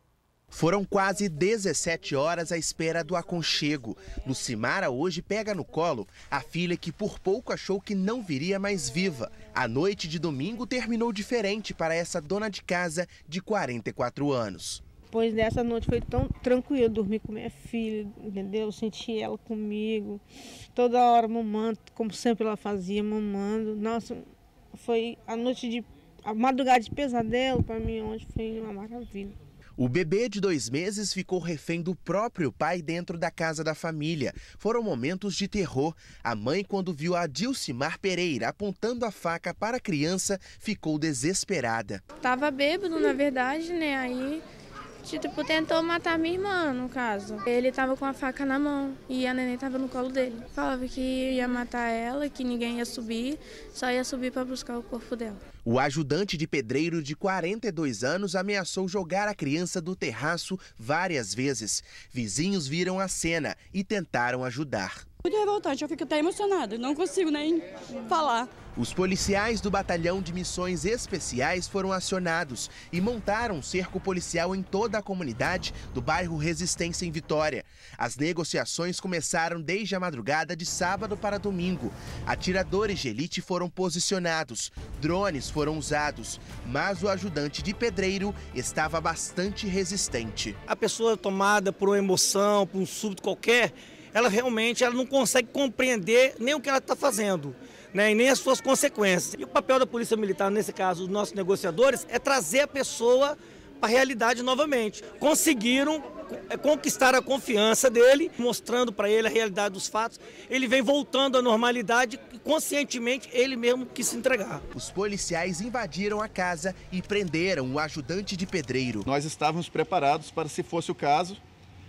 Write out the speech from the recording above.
Foram quase 17 horas à espera do aconchego. Lucimara hoje pega no colo a filha que por pouco achou que não viria mais viva. A noite de domingo terminou diferente para essa dona de casa de 44 anos. Depois dessa noite foi tão tranquilo dormir com minha filha, entendeu? Senti ela comigo, toda hora mamando, como sempre ela fazia, mamando. Nossa, foi a noite de. a madrugada de pesadelo para mim ontem foi uma maravilha. O bebê de dois meses ficou refém do próprio pai dentro da casa da família. Foram momentos de terror. A mãe, quando viu a Dilcimar Pereira apontando a faca para a criança, ficou desesperada. Tava bêbado, na verdade, né? Aí Tipo, tentou matar minha irmã, no caso. Ele tava com a faca na mão e a neném tava no colo dele. Falava que ia matar ela, que ninguém ia subir, só ia subir para buscar o corpo dela. O ajudante de pedreiro de 42 anos ameaçou jogar a criança do terraço várias vezes. Vizinhos viram a cena e tentaram ajudar. Muito revoltante, eu fico até emocionada, não consigo nem falar. Os policiais do Batalhão de Missões Especiais foram acionados e montaram um cerco policial em toda a comunidade do bairro Resistência em Vitória. As negociações começaram desde a madrugada de sábado para domingo. Atiradores de elite foram posicionados, drones foram usados, mas o ajudante de pedreiro estava bastante resistente. A pessoa tomada por uma emoção, por um súbito qualquer, ela realmente ela não consegue compreender nem o que ela está fazendo. Né, e nem as suas consequências. E o papel da Polícia Militar, nesse caso, os nossos negociadores, é trazer a pessoa para a realidade novamente. Conseguiram é, conquistar a confiança dele, mostrando para ele a realidade dos fatos. Ele vem voltando à normalidade e conscientemente ele mesmo quis se entregar. Os policiais invadiram a casa e prenderam o ajudante de pedreiro. Nós estávamos preparados para, se fosse o caso,